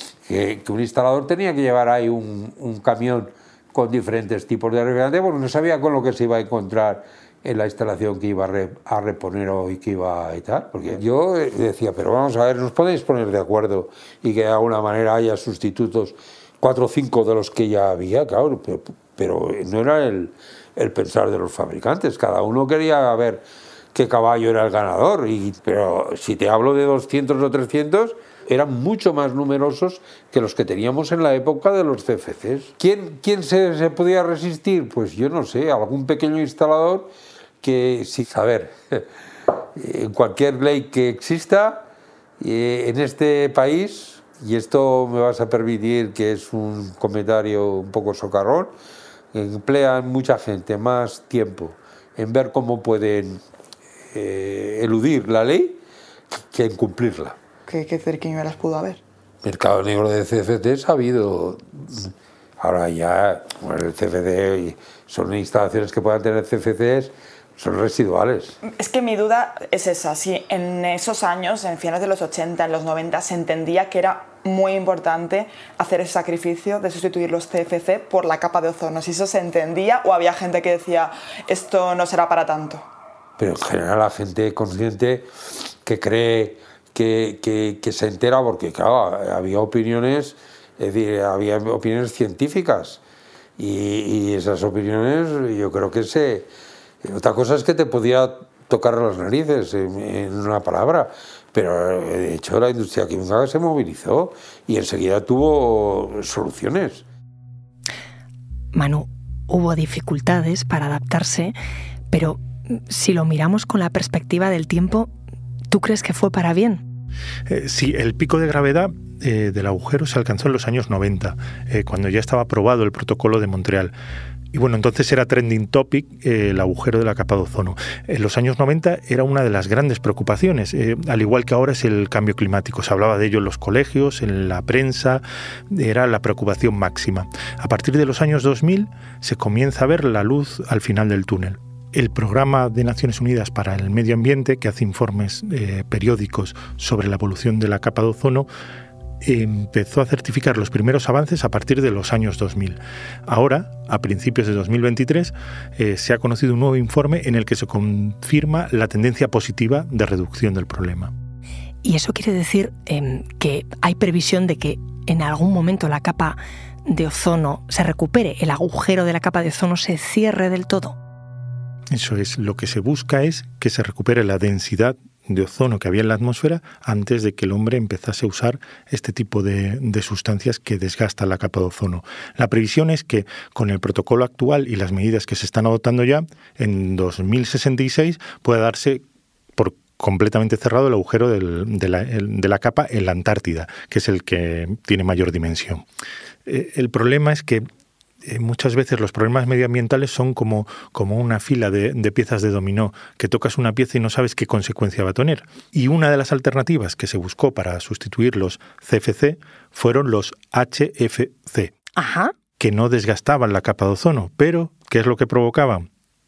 que, un instalador tenía que llevar ahí un, un camión con diferentes tipos de refrigerante porque no sabía con lo que se iba a encontrar en la instalación que iba a, reponer o que iba y tal. Porque yo decía, pero vamos a ver, ¿nos podéis poner de acuerdo y que de alguna manera haya sustitutos, cuatro o cinco de los que ya había, claro, pero, no era el, el, pensar de los fabricantes, cada uno quería ver qué caballo era el ganador, y, pero si te hablo de 200 o 300 eran mucho más numerosos que los que teníamos en la época de los CFCs. ¿Quién, quién se, podía resistir? Pues yo no sé, algún pequeño instalador que, sin saber, en cualquier ley que exista eh, en este país, y esto me vas a permitir que es un comentario un poco socarrón, emplean mucha gente más tiempo en ver cómo pueden eh, eludir la ley que en cumplirla. ¿Qué, qué cerquiñuelas pudo haber? Mercado negro de CFDs ha habido. Ahora ya, bueno, el CFD son instalaciones que puedan tener CFDs son residuales. Es que mi duda es esa, si en esos años, en finales de los 80, en los 90, se entendía que era muy importante hacer ese sacrificio de sustituir los CFC por la capa de ozono, si eso se entendía o había gente que decía esto no será para tanto. Pero en general la gente consciente que cree que, que, se entera, porque claro, había opiniones, es decir, había opiniones científicas y, y esas opiniones yo creo que se otra cosa es que te podía tocar las narices en, una palabra, pero de hecho la industria química se movilizó y enseguida tuvo soluciones. Manu, hubo dificultades para adaptarse, pero si lo miramos con la perspectiva del tiempo, ¿tú crees que fue para bien? Eh, sí, el pico de gravedad eh, del agujero se alcanzó en los años 90, eh, cuando ya estaba aprobado el protocolo de Montreal. Y bueno, entonces era trending topic eh, el agujero de la capa de ozono. En los años 90 era una de las grandes preocupaciones, al igual que ahora es el cambio climático. Se hablaba de ello en los colegios, en la prensa, era la preocupación máxima. A partir de los años 2000 se comienza a ver la luz al final del túnel. El Programa de Naciones Unidas para el Medio Ambiente, que hace informes eh, periódicos sobre la evolución de la capa de ozono, empezó a certificar los primeros avances a partir de los años 2000. Ahora, a principios de 2023, eh, se ha conocido un nuevo informe en el que se confirma la tendencia positiva de reducción del problema. ¿Y eso quiere decir em, que hay previsión de que en algún momento la capa de ozono se recupere, el agujero de la capa de ozono se cierre del todo? Eso es, lo que se busca es que se recupere la densidad de ozono que había en la atmósfera antes de que el hombre empezase a usar este tipo de, sustancias que desgastan la capa de ozono. La previsión es que con el protocolo actual y las medidas que se están adoptando ya, en 2066 pueda darse por completamente cerrado el agujero de, la, de, la, capa en la Antártida, que es el que tiene mayor dimensión. Eh, el problema es que eh, muchas veces los problemas medioambientales son como, como una fila de, piezas de dominó, que tocas una pieza y no sabes qué consecuencia va a tener. Y una de las alternativas que se buscó para sustituir los CFC fueron los HFC, que no desgastaban la capa de ozono, pero ¿qué es lo que provocaban?